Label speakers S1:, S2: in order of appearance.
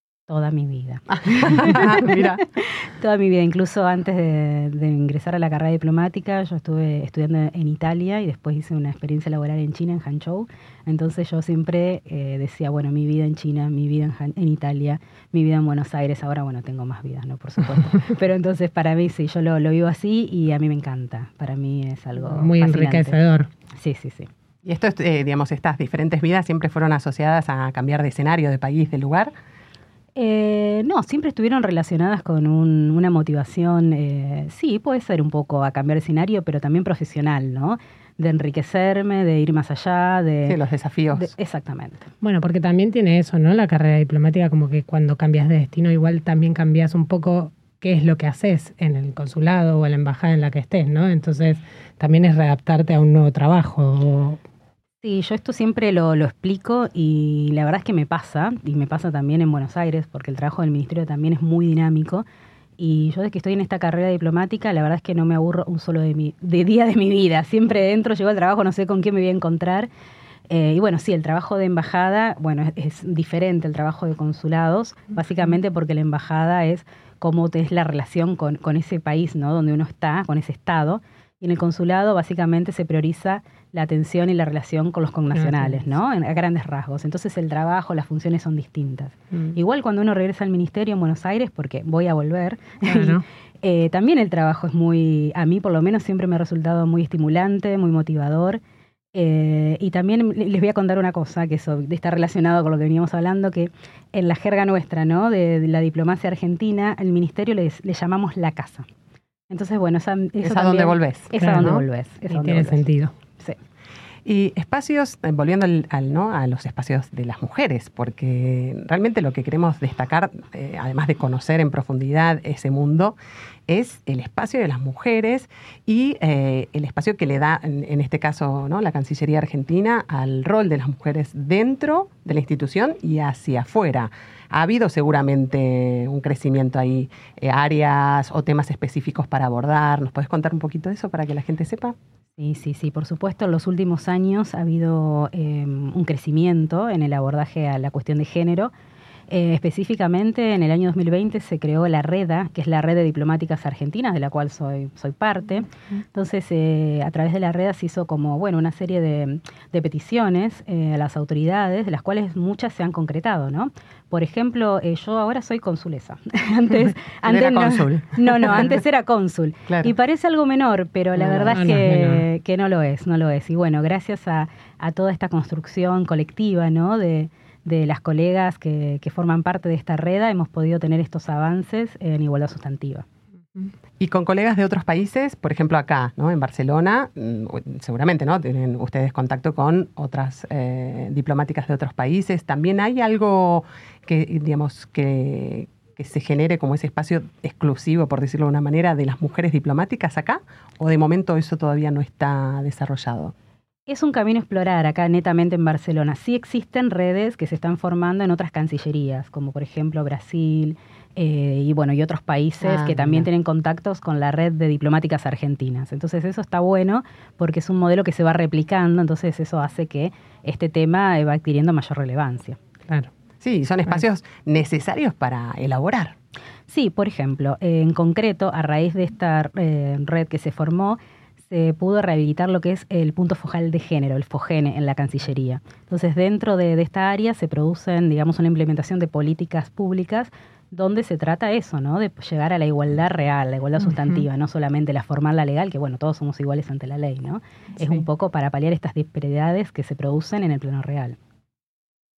S1: Toda mi vida. Mira. Toda mi vida, incluso antes de, ingresar a la carrera diplomática, yo estuve estudiando en Italia y después hice una experiencia laboral en China, en Hangzhou. Entonces yo siempre eh, decía, bueno, mi vida en China, mi vida en, Italia, mi vida en Buenos Aires. Ahora, bueno, tengo más vidas, ¿no? Por supuesto. Pero entonces para mí, sí, yo lo, vivo así y a mí me encanta. Para mí es algo
S2: muy enriquecedor.
S1: Sí, sí, sí.
S3: Y esto, eh, digamos, estas diferentes vidas siempre fueron asociadas a cambiar de escenario, de país, de lugar.
S1: Eh, no, siempre estuvieron relacionadas con una motivación, eh, sí, puede ser un poco a cambiar de escenario, pero también profesional, ¿no? De enriquecerme, de ir más allá, de...
S3: Sí, los desafíos.
S1: exactamente.
S2: Bueno, porque también tiene eso, ¿no? La carrera diplomática, como que cuando cambias de destino, igual también cambias un poco qué es lo que haces en el consulado o en la embajada en la que estés, ¿no? Entonces, también es readaptarte a un nuevo trabajo
S1: Sí, yo esto siempre lo, explico y la verdad es que me pasa, y me pasa también en Buenos Aires, porque el trabajo del ministerio también es muy dinámico. Y yo desde que estoy en esta carrera diplomática, la verdad es que no me aburro un solo de, mi, de día de mi vida. Siempre dentro, llego al trabajo, no sé con quién me voy a encontrar. Eh, y bueno, sí, el trabajo de embajada, bueno, es, diferente al trabajo de consulados, básicamente porque la embajada es cómo es la relación con, con ese país, ¿no? Donde uno está, con ese estado. Y en el consulado, básicamente, se prioriza la atención y la relación con los connacionales, ¿no? a grandes rasgos. Entonces el trabajo, las funciones son distintas. Mm. Igual cuando uno regresa al ministerio en Buenos Aires, porque voy a volver, eh, también el trabajo es muy, a mí por lo menos siempre me ha resultado muy estimulante, muy motivador. Eh, y también les voy a contar una cosa que está relacionado con lo que veníamos hablando, que en la jerga nuestra, ¿no? De, la diplomacia argentina, el ministerio le llamamos la casa. Entonces, bueno, esa,
S3: es a donde volvés.
S1: Es a donde volvés.
S2: tiene sentido.
S3: Y espacios, eh, volviendo al, ¿no? a los espacios de las mujeres, porque realmente lo que queremos destacar, eh, además de conocer en profundidad ese mundo, es el espacio de las mujeres y eh, el espacio que le da, en, este caso, ¿no? la Cancillería Argentina al rol de las mujeres dentro de la institución y hacia afuera. Ha habido seguramente un crecimiento ahí, áreas o temas específicos para abordar. ¿Nos puedes contar un poquito de eso para que la gente sepa?
S1: Sí, sí, sí, por supuesto, en los últimos años ha habido em, un crecimiento en el abordaje a la cuestión de género. Eh, específicamente, en el año 2020 se creó la REDA, que es la Red de Diplomáticas Argentinas, de la cual soy, soy parte. Entonces, eh, a través de la REDA se hizo como, bueno, una serie de, peticiones eh, a las autoridades, de las cuales muchas se han concretado, ¿no? Por ejemplo, yo ahora soy consulesa.
S3: antes, antes era
S1: no,
S3: cónsul.
S1: No, no, antes era cónsul. Y parece algo menor, pero la verdad es que, que, no lo es, no lo es. Y bueno, gracias a, a toda esta construcción colectiva, ¿no? De, de las colegas que, forman parte de esta red hemos podido tener estos avances en igualdad sustantiva.
S3: Y con colegas de otros países, por ejemplo acá, ¿no? En Barcelona, mm, seguramente, ¿no? Tienen ustedes contacto con otras eh, diplomáticas de otros países. ¿También hay algo que, digamos, que se genere como ese espacio exclusivo, por decirlo de una manera, de las mujeres diplomáticas acá? ¿O de momento eso todavía no está desarrollado?
S1: Es un camino a explorar acá netamente en Barcelona. Sí existen redes que se están formando en otras cancillerías, como por ejemplo Brasil, eh, y bueno, y otros países
S3: Ah,
S1: que también
S3: mira.
S1: tienen contactos con la red de diplomáticas argentinas. Entonces eso está bueno porque es un modelo que se va replicando, entonces eso hace que este tema eh, va adquiriendo mayor relevancia.
S2: Claro.
S3: Sí, son espacios necesarios para elaborar.
S1: Sí, por ejemplo, en concreto, a raíz de esta eh, red que se formó, se pudo rehabilitar lo que es el punto focal de género, el FOGENE, en la Cancillería. Entonces, dentro de, de esta área se producen, digamos, una implementación de políticas públicas donde se trata eso, ¿no? De llegar a la igualdad real, la igualdad sustantiva, no solamente la formal, la legal, que bueno, todos somos iguales ante la ley, ¿no? Es un poco para paliar estas disparidades que se producen en el plano real.